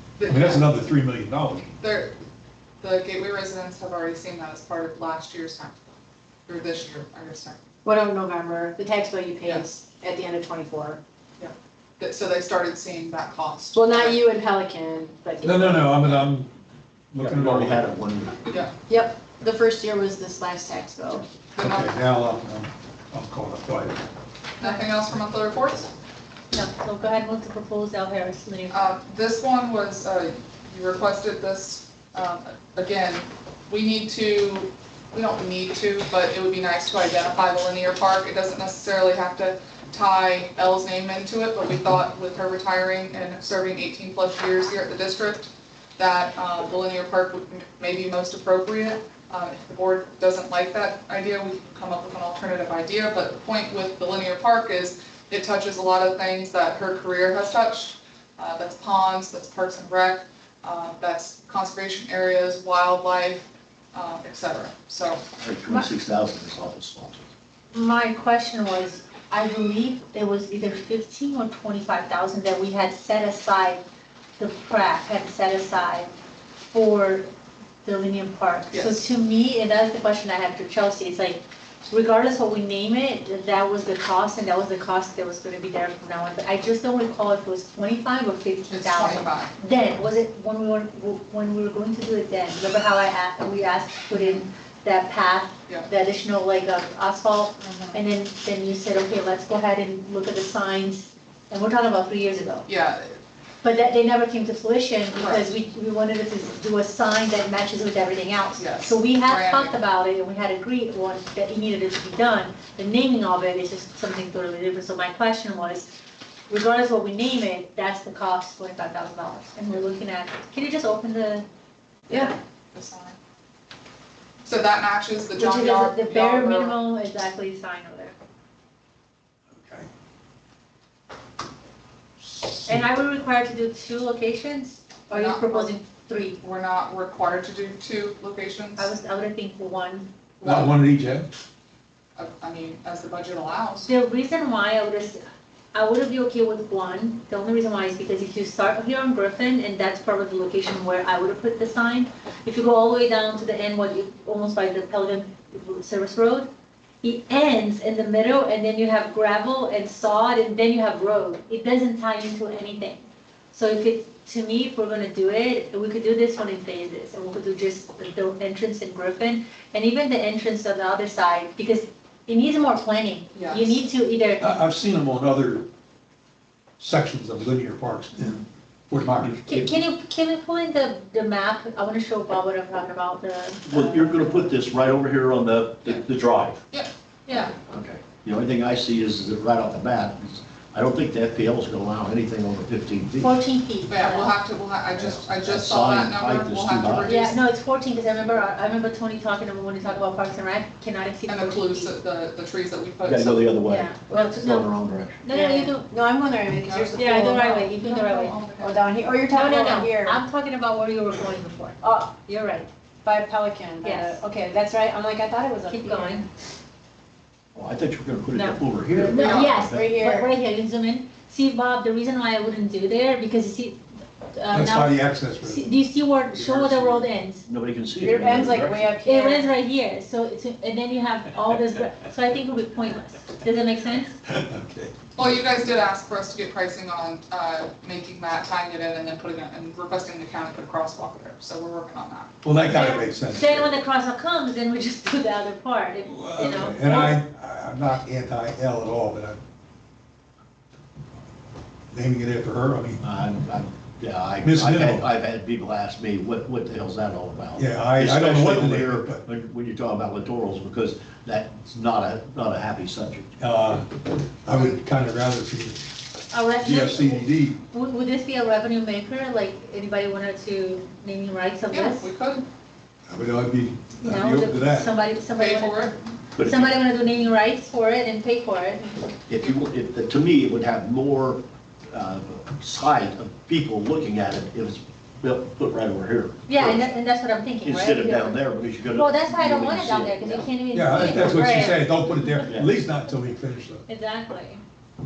I mean, that's another three million dollars. There, the Gateway residents have already seen that as part of last year's tax, bill, or this year, I guess, sorry. whatever November, the tax bill you pay Yes. is at the end of twenty-four. That- So they started seeing that cost. Well, not you and Pelican, but. No, no, no, I'm, I'm looking We've at only all. had it one year. Yeah, Yep, the first year was this last tax bill. but Okay, no- now I'm, I'm- I'm calling up, go ahead. nothing else for monthly reports? No, so go ahead and move to propose Al Harris Committee. Uh, This one was, uh, you requested this, um, again, we need to, we don't need to, but it would be nice to identify the linear park. It doesn't necessarily have to tie Elle's name into it, but we thought with her retiring and serving 18-plus years here at the district, that uh, the linear park would m- may be most appropriate. Uh, If the board doesn't like that idea, we can come up with an alternative idea, but the point with the linear park is it touches a lot of things that her career has touched, uh, that's ponds, that's parks and rec, uh, that's conservation areas, wildlife, uh, et cetera. So, Twenty-six thousand is awful small. My question was, I believe there was either fifteen or twenty-five thousand that we had set aside, the PrAC had set aside for the Linnean Park. So Yes. to me, and that's the question I had for Chelsea, it's like, regardless what we name it, that was the cost, and that was the cost that was gonna be there from now on. But I just don't recall if it was twenty-five or fifteen it's thousand. 25. Then, was it when we were, when we were going to do it then, remember how I asked, we asked to put in that path? Yeah. The additional like of asphalt, and then, then you said, okay, let's go ahead and look at the signs, and we're talking about three years ago. Yeah, But that, they never came to fruition because we, we wanted to do a sign that matches with everything else. Yes. So we had Branding. talked about it, and we had agreed on that it needed to be done, the naming of it is just something totally different, so my question was, regardless what we name it, that's the cost, twenty-five thousand dollars, and we're looking at, can you just open the? Yeah. the sign. So that matches the Which John is Yar. the bare Yarborough. minimum, exactly, sign over there. Okay. And are we required to do two locations, or are you Not one. proposing three? We're not required to do two locations. I was, I would think one. Not one at each end? I- I mean, as the budget allows. The reason why I would, as- I would be okay with one, the only reason why is because if you start here on Griffin, and that's probably the location where I would have put the sign. If you go all the way down to the end, what you, almost by the Pelican Service Road, it ends in the middle, and then you have gravel and sod, and then you have road. It doesn't tie into anything. So if it, to me, if we're gonna do it, we could do this one in phases, and we could do just the- the entrance in Griffin, and even the entrance on the other side, because it needs more planning. Yes. You need to either, Uh, I, I've seen them on other sections of linear parks in Fort Myers. can, can you, can we pull in the, the map? I wanna show Bob what I'm talking about, the. Well, you're gonna put this right over here on the, the the drive. Yeah, Okay. The only thing I see is, is that right off the bat, is I don't think the FPL is gonna allow anything over fifteen feet. fourteen feet. Yeah, we'll have to, we'll, ha- I just, I That just saw that sign height number. is We'll too have high. to Yeah, reduce no, it's fourteen, because I remember, I remember Tony talking, and when we talk about Parks and Rec, cannot exceed and fourteen include feet. the, the trees that we You put. gotta go the other way. Yeah, well, It's going the no, wrong direction. No, no, you do, no, I'm on the right way, because there's the pool. yeah, the right way, you do the right way. Or Oh, down here, or you're No, talking no, about no, here, I'm talking about where you were going before. oh, You're right, by Pelican, by Yes. the- okay, that's right, I'm like, I thought it was up keep here. going. Oh, I thought you were gonna put it No. up over here. No, yes, Right But here, right here, you can zoom in. See, Bob, the reason why I wouldn't do there, because you see, uh, That's by now, the access see- road. do you see where, show where the road ends? Nobody can see it. your end's like way up It here. ends right here, so, it's- and then you have all this, so I think it would be pointless. Does that make sense? Okay. Well, you guys did ask for us to get pricing on, uh, making that, tying it in and then putting it, and requesting the county put a crosswalk there. So we're working on that. Well, that kind of makes sense. Then when the crosswalk comes, then we just do the other part, if- you know? Okay, And I, I'm not anti-L at all, but I'm naming it after her, I mean, I'm, I'm, yeah, I, I've Miss had, Minimal. I've had people ask me, what, what the hell's that all about? Yeah, I- I don't know what the Especially over name, here, but- When, when you talk about littorals, because that's not a, not a happy subject. uh, I would kind of rather see A revenue- GFCDD. Would, would this be a revenue maker? Like, anybody wanted to naming rights of Yeah, this? we could. I would, I'd be, You I'd be know, open to that. somebody, somebody Pay for wanna, But if you- somebody wanna do naming rights for it and pay for it. if you, if, to me, it would have more, uh, sight of people looking at it if it's built, put right over here. Yeah, and that, and that's what I'm thinking, right? Instead of Yeah. down there, because you're gonna. Well, that's why I don't you're want gonna it down see there, because you can't even see it. Yeah, I think that's what she's Right. saying, don't put it there, Yeah. at least not until we finish the. Exactly.